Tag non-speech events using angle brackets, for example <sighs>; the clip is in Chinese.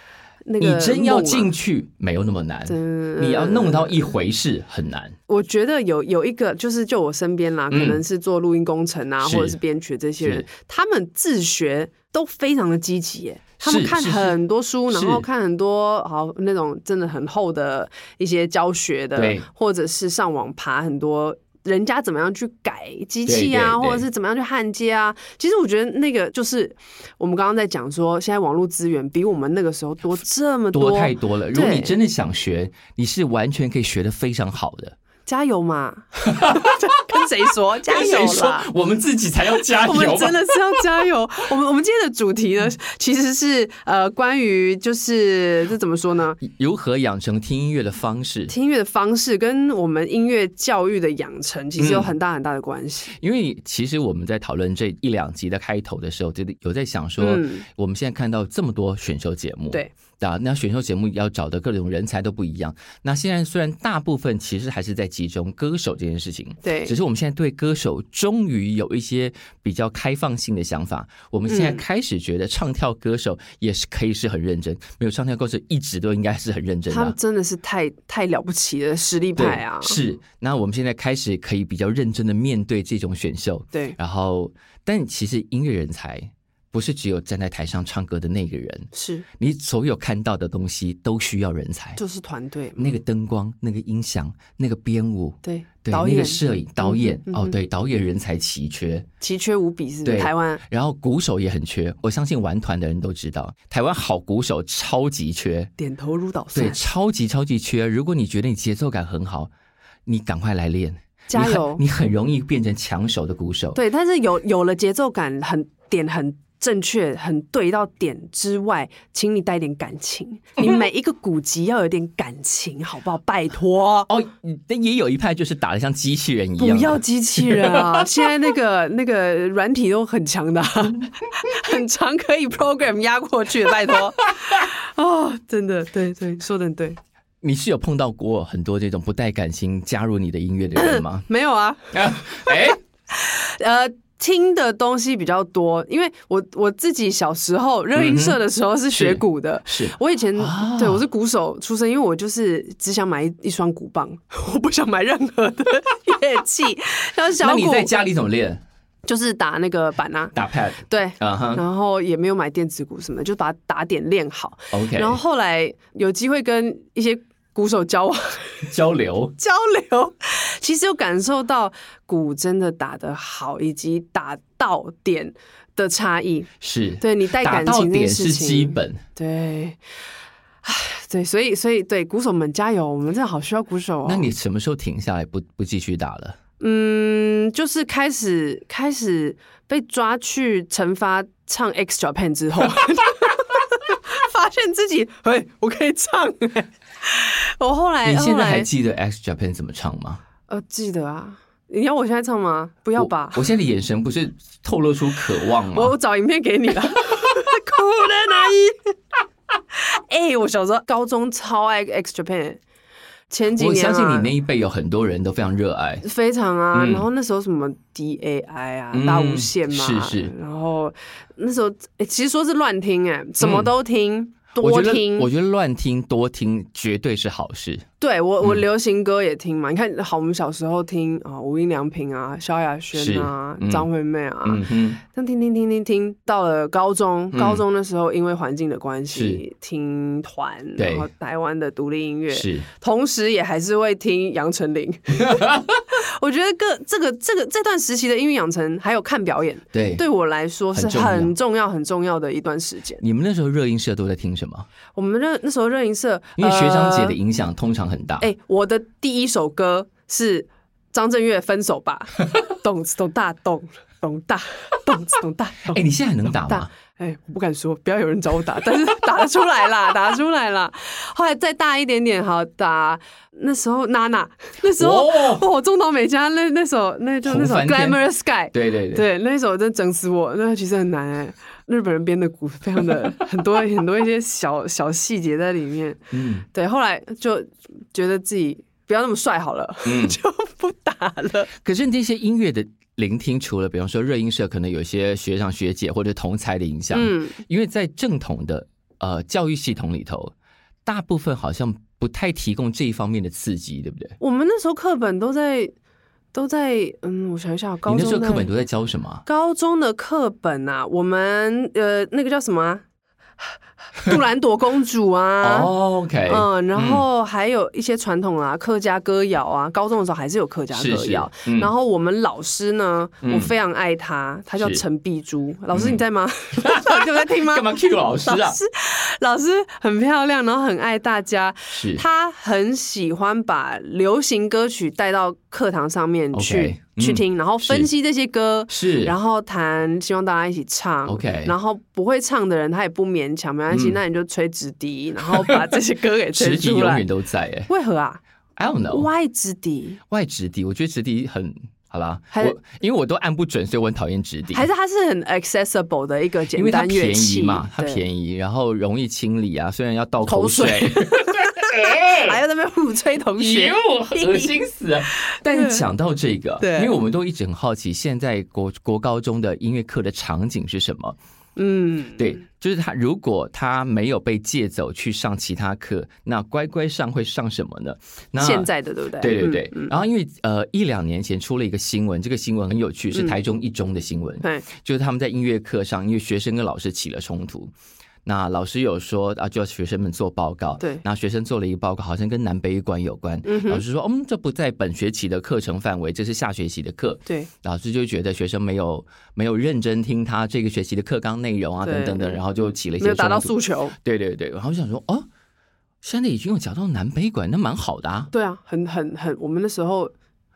那你个真要梦啊进去，没有那么难。真你要弄到一回事很难，我觉得有有一个，就是就我身边啦，可嗯能是做录音工程啊，是或者是编曲这些人是，他们自学都非常的积极耶。他们是看是是很多书，然是后看很多好那种真的很厚的一些教学的对，或者是上网爬很多人家怎么样去改机器啊，对对对或者是怎么样去焊接啊。其实我觉得那个就是我们刚刚在讲说，现在网络资源比我们那个时候多这么多太多了。如果对你真的想学，你是完全可以学的非常好的。加油嘛！ <laughs> 跟谁 <laughs> 说？加油谁说啦！我们自己才要加 <laughs> 我们油啊吧真？的是要加油。 <laughs> 我们我们今天的主题呢，其实是呃，关于就是这怎么说呢？如何养成听音乐的方式？听音乐的方式跟我们音乐教育的养成，其实有很大很大的关系。因为其实我们在讨论这一两集的开头的时候，就有在想说嗯，我们现在看到这么多选秀节目，对啊，那选秀节目要找的各种人才都不一样。那现在虽然大部分其实还是在集中歌手这件事情，对只，是我们现在对歌手终于有一些比较开放性的想法。我们现嗯在开始觉得唱跳歌手也是可以是很认真，没有唱跳歌手一直都应该是很认真的他啊、们真的是太太了不起的实力对派啊！是。那我们现在开始可以比较认真的面对这种选秀，对，然后，但其实音乐人才不是只有站在台上唱歌的那个人，是你所有看到的东西都需要人才。就是团队嘛。那个灯光、那个音响、那个编舞，对，对，导那演个摄影导演、嗯哦，对，导演人才奇缺。奇缺无比，是不是？对台湾然后鼓手也很缺，我相信玩团的人都知道，台湾好鼓手超级缺，点头如捣对，蒜，超级超级缺。如果你觉得你节奏感很好，你赶快来练，加油你很！你很容易变成抢手的鼓手。对，但是有有了节奏感，很点很正确，很对到点之外，请你带点感情，你每一个古籍要有点感情，好不好？拜 <laughs> 托。哦，但也有一派就是打得像机器人一不样的，要机器人啊！现在那个那个软体都很强的、啊，很长可以 program 压过去，拜托。哦，真的，对对，说的很对。？你是有碰到过很多这种不带感情加入你的音乐的人吗 <laughs> 没有啊，哎，呃，听的东西比较多，因为我我自己小时候热音社的时候是学是鼓的，是我以前、啊对我是鼓手出身，因为我就是只想买一一双鼓棒， <laughs> 我不想买任何的乐器。 <laughs> 然后小那你鼓在家里怎么练？就是打那个板啊，打 pad 对，啊哈然后也没有买电子鼓什么的，就把打点练好。 ，OK，然后后来有机会跟一些鼓手交往 <laughs> 交流，交流，其实有感受到鼓真的打得好，以及打到点的差异。是对你带打感到情这件点事是情，基本，对，唉，对，所以所以对鼓手们加油，我们真的好需要鼓手哦。那你什么时候停下来不不继续打了？嗯，就是开始开始被抓去惩罚唱 X Japan 之后， <laughs> 发现自己哎，我可以唱哎。我后来你现哎后在还来记得 X Japan 怎么唱吗？呃记得啊，你要我现在唱吗？不要我吧，我现在的眼神不是透露出渴望我吗？我找影片给你 <laughs> 了。哭的那一， <laughs> 哎、我小时候高中超爱 X Japan，前几我年、啊、相信你那一辈有很多人都非常热爱。非常啊，嗯然后那时候什么 DAI 啊，嗯大无限嘛，是是嗯然后那时候、诶其实说是乱听、哎，什么都听，我多觉听。得，我觉得乱听多听绝对是好事。对我我嗯流行歌也听嘛，你看好，我们小时候听啊、无印良品啊，萧亚轩啊是嗯，张惠妹啊，嗯哼，但听听听听听到了高中，嗯高中的时候因为环境的关系听团，对然后台湾的独立音乐，是同时也还是会听杨丞 <laughs> 琳。我觉得各这个这个这段时期的音乐养成，还有看表演，对。对我来说是很很重重要要很重要的一段时间。你们那时候热音社都在听什么？我们那那时候热音社，因为学长姐的呃影响通常很大。哎、我的第一首歌是张震岳《分手吧》， <laughs> 懂懂大懂懂大懂懂大懂哎，你现在还能打大吗？。哎、我不敢说，不要有人找我打，但是 <laughs> 打得出来啦，打得出来啦。后来再大一点点，好打那时候娜娜，那时候 <laughs> 哦哦，中岛美嘉那那首那就那首红《翻天 Glamorous Sky》，对对对，对，那一首真整死我。那其实很难哎、日本人编的鼓非常的很多 <laughs> 很多一些小小细节在里面。嗯对，后来就觉得自己不要那么帅好了， <laughs> 嗯。就不打了。可是那些音乐的聆听，除了比方说热音社，可能有一些学长学姐或者同才的影响，嗯，因为在正统的呃教育系统里头，大部分好像不太提供这一方面的刺激，对不对？我们那时候课本都在都在嗯，我想一下，你高那时候中课本的都在教什么啊？高中的课本啊，我们呃那个叫什么、啊？ <sighs> 杜兰朵公主啊，哦，OK，嗯，然后还有一些传统啊，客家歌谣啊，高中的时候还是有客家是歌是谣。，嗯然后我们老师呢，嗯我非常爱他，他叫是陈碧珠。老师嗯你在吗？老 <laughs> 师有在听吗？干嘛 Q 老师老啊？师，老师很漂亮，然后很爱大家。是他很喜欢把流行歌曲带到课堂上面 OK，去去嗯听，然后分是析这些歌，是，然后弹，希望大家一起唱。 OK 然后不会唱的人他也不勉强，没关系，嗯那你就吹直笛，然后把这些歌给吹 <laughs> 直笛出永来远。Oh 都在哎为何啊，I don't know， ？Why 直笛？外直笛，我觉得直笛很好啦，还我因为我都按不准，所以我很讨厌直笛，还是它是很 accessible 的一个因简为它单乐便宜器嘛，它宜，便宜，然后容易清理啊，虽然要倒口水， <laughs> 还要在那边互吹同学。 <laughs> 呦恶心死了。但是讲到这个，对因为我们都一直很好奇，现在国国高中的音乐课的场景是什么？嗯，对，就是他如果他没有被借走去上其他课，那乖乖上会上什么呢？那现。在的对不对？对对嗯对，嗯然后因为呃一两年前出了一个新闻，这个新闻很有趣，是台中一中的新闻，嗯对，就是他们在音乐课上，因为学生跟老师起了冲突，那老师有说啊，就要学生们做报告，对那学生做了一个报告，好像跟南北一馆有关，嗯老哼，师说，嗯，这不在本学期的课程范围，这是下学期的课。对，老师就觉得学生没有没有认真听他这个学期的课纲内容啊，对等等等，然后就起了一些没有达到冲突诉求。对对对，然后我想说，哦，现在已经有讲到南北馆，那蛮好的啊。对啊，很很很，我们那时候